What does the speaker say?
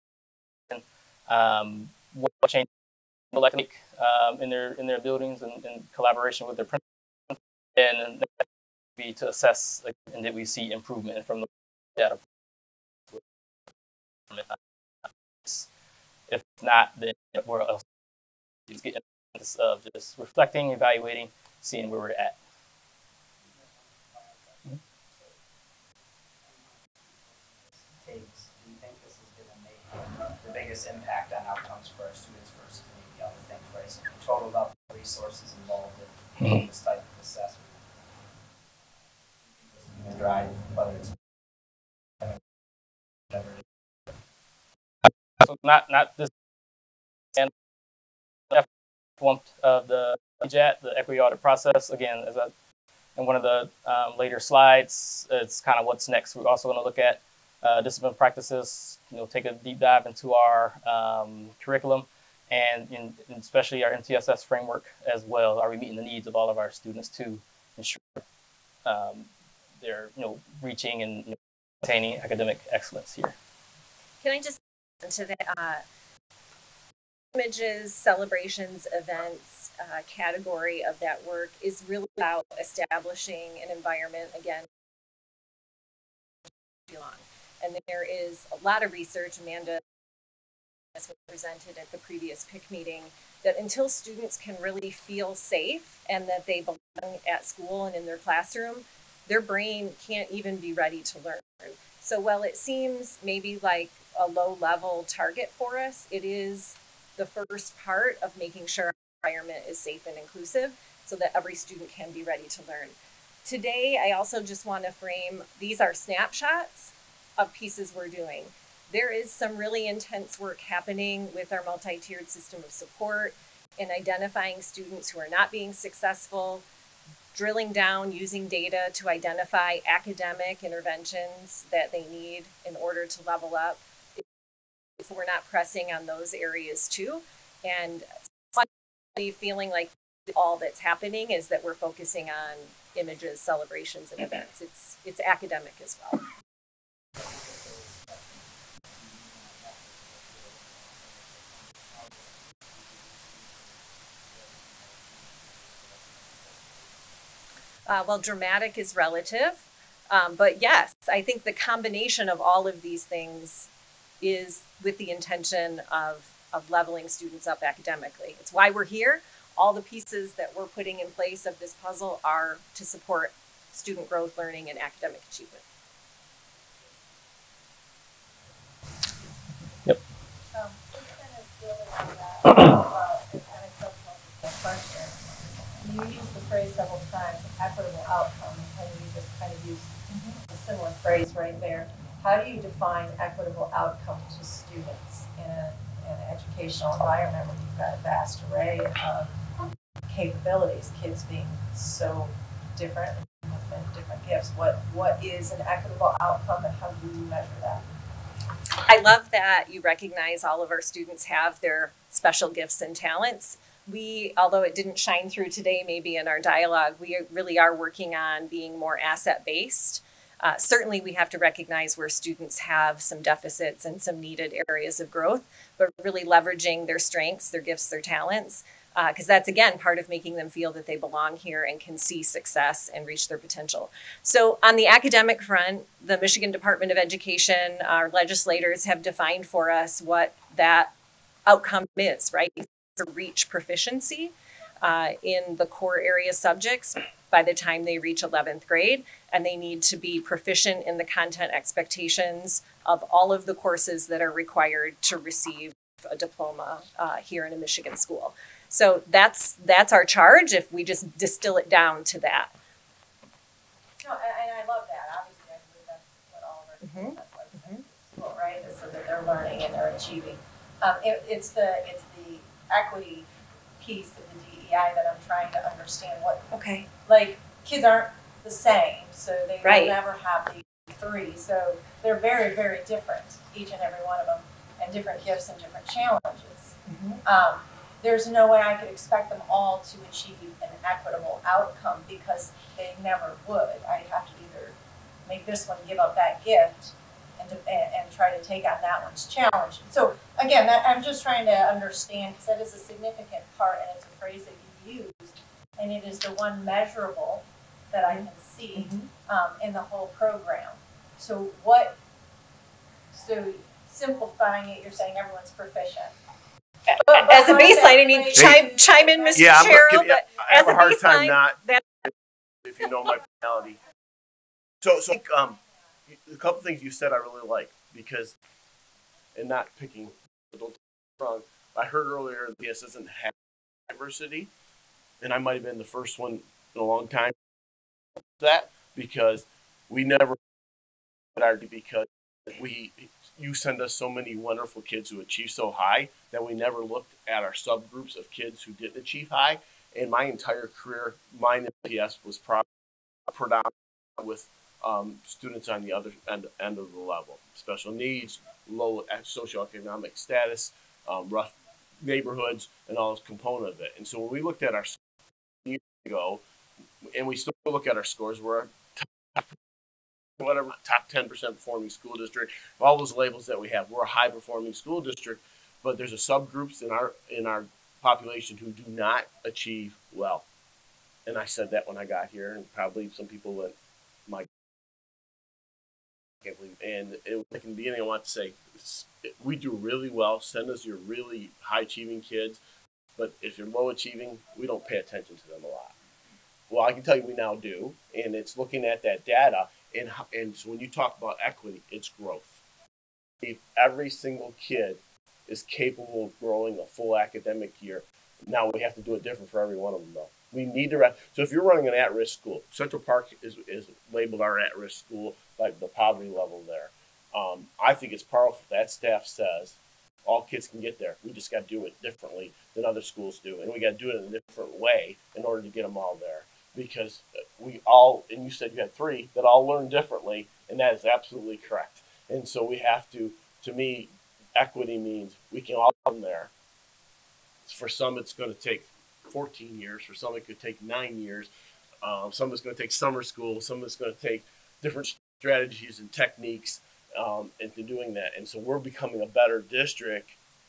um, what change um, in their in their buildings and in collaboration with their principals, and be to assess like, and did we see improvement from the data if not, then we're else just getting this of just reflecting, evaluating, seeing where we're at. takes, do you think this is gonna make the biggest impact on outcomes for our students versus maybe other things, right? So we totaled up the resources involved in mm-hmm. this type of assessment. Drive, whether it's whatever it is. So not not this and one of the EJAT, the equity audit process. Again, as a in one of the um, later slides, it's kind of what's next. We're also going to look at uh, discipline practices. You know, take a deep dive into our um, curriculum and, in, especially our MTSS framework as well. Are we meeting the needs of all of our students to ensure um, they're you know reaching and attaining academic excellence here? Can I just to the uh, images, celebrations, events uh, category of that work is really about establishing an environment again. And there is a lot of research, Amanda as was presented at the previous PIC meeting, that until students can really feel safe and that they belong at school and in their classroom, their brain can't even be ready to learn. So while it seems maybe like a low level target for us, it is the first part of making sure our environment is safe and inclusive so that every student can be ready to learn. Today, I also just want to frame these are snapshots of pieces we're doing. There is some really intense work happening with our multi tiered system of support in identifying students who are not being successful, drilling down using data to identify academic interventions that they need in order to level up. So we're not pressing on those areas too. And feeling like all that's happening is that we're focusing on images, celebrations, and events. It's it's academic as well. Uh, well, dramatic is relative, um, but yes, I think the combination of all of these things is with the intention of of leveling students up academically. It's why we're here. All the pieces that we're putting in place of this puzzle are to support student growth, learning, and academic achievement. Um, kind of that, uh, and kind of supplementing the question. You used the phrase several times, equitable outcomes, and you just kind of used a similar phrase right there. How do you define equitable outcomes to students in a, in an educational environment where you've got a vast array of capabilities, kids being so different with different gifts. What what is an equitable outcome and how do you measure that? I love that you recognize all of our students have their special gifts and talents. We, although it didn't shine through today, maybe in our dialogue, we really are working on being more asset based. Uh, certainly, we have to recognize where students have some deficits and some needed areas of growth, but really leveraging their strengths, their gifts, their talents, because uh, that's again part of making them feel that they belong here and can see success and reach their potential. So, on the academic front, the Michigan Department of Education, our legislators have defined for us what that outcome is, right? To reach proficiency uh, in the core area subjects by the time they reach 11th grade, and they need to be proficient in the content expectations of all of the courses that are required to receive a diploma uh, here in a Michigan school. So that's that's our charge if we just distill it down to that. No, and, and I love that. Obviously, I believe that's what all of our Mhm. that's why we to school, right? Is so that they're learning and they're achieving. Um, it, it's the it's the equity piece of the DEI that I'm trying to understand. What Okay. like kids aren't the same, so they Right. will never have the three. So they're very very different, each and every one of them, and different gifts and different challenges. Mhm. Um, there's no way I could expect them all to achieve an equitable outcome because they never would. I'd have to either make this one give up that gift and, to, and, and try to take on that one's challenge. So again, that, I'm just trying to understand because that is a significant part and it's a phrase that you used, and it is the one measurable that I can see um, in the whole program. So what? So simplifying it, you're saying everyone's proficient. But- but As a what is baseline, I mean, phrase chime chime in, Mr. Yeah, I'm, Sharrow. yeah, But I have as a a hard baseline, time not. that- if you know my personality. So, so um, a couple things you said I really like because, and not picking, don't take me wrong. I heard earlier that PS doesn't have diversity, and I might have been the first one in a long time that because we never because we you send us so many wonderful kids who achieve so high that we never looked at our subgroups of kids who didn't achieve high. And my entire career, mine in PS was pro- predominant with um, students on the other end, end of the level, special needs, low socioeconomic status, um, rough neighborhoods, and all those component of it. And so when we looked at our years ago, and we still look at our scores, we're top, whatever top 10% performing school district, all those labels that we have. We're a high performing school district, but there's a subgroups in our in our population who do not achieve well. And I said that when I got here, and probably some people went, "My, I can't believe." And it like in the beginning, I want to say, we do really well. Send us your really high achieving kids, but if you're low achieving, we don't pay attention to them a lot. Well, I can tell you we now do, and it's looking at that data. And, and so when you talk about equity, it's growth. If every single kid is capable of growing a full academic year, now we have to do it different for every one of them, though. We need to. So if you're running an at-risk school, Central Park is, is labeled our at-risk school by the poverty level there. Um, I think it's powerful. That staff says all kids can get there. We just got to do it differently than other schools do, and we got to do it in a different way in order to get them all there. Because we all, and you said you had three that all learn differently, and that is absolutely correct. And so we have to, to me, equity means we can all come there. For some, it's going to take 14 years. For some, it could take nine years. Um, some it's going to take summer school. Some it's going to take different strategies and techniques um, into doing that. And so we're becoming a better district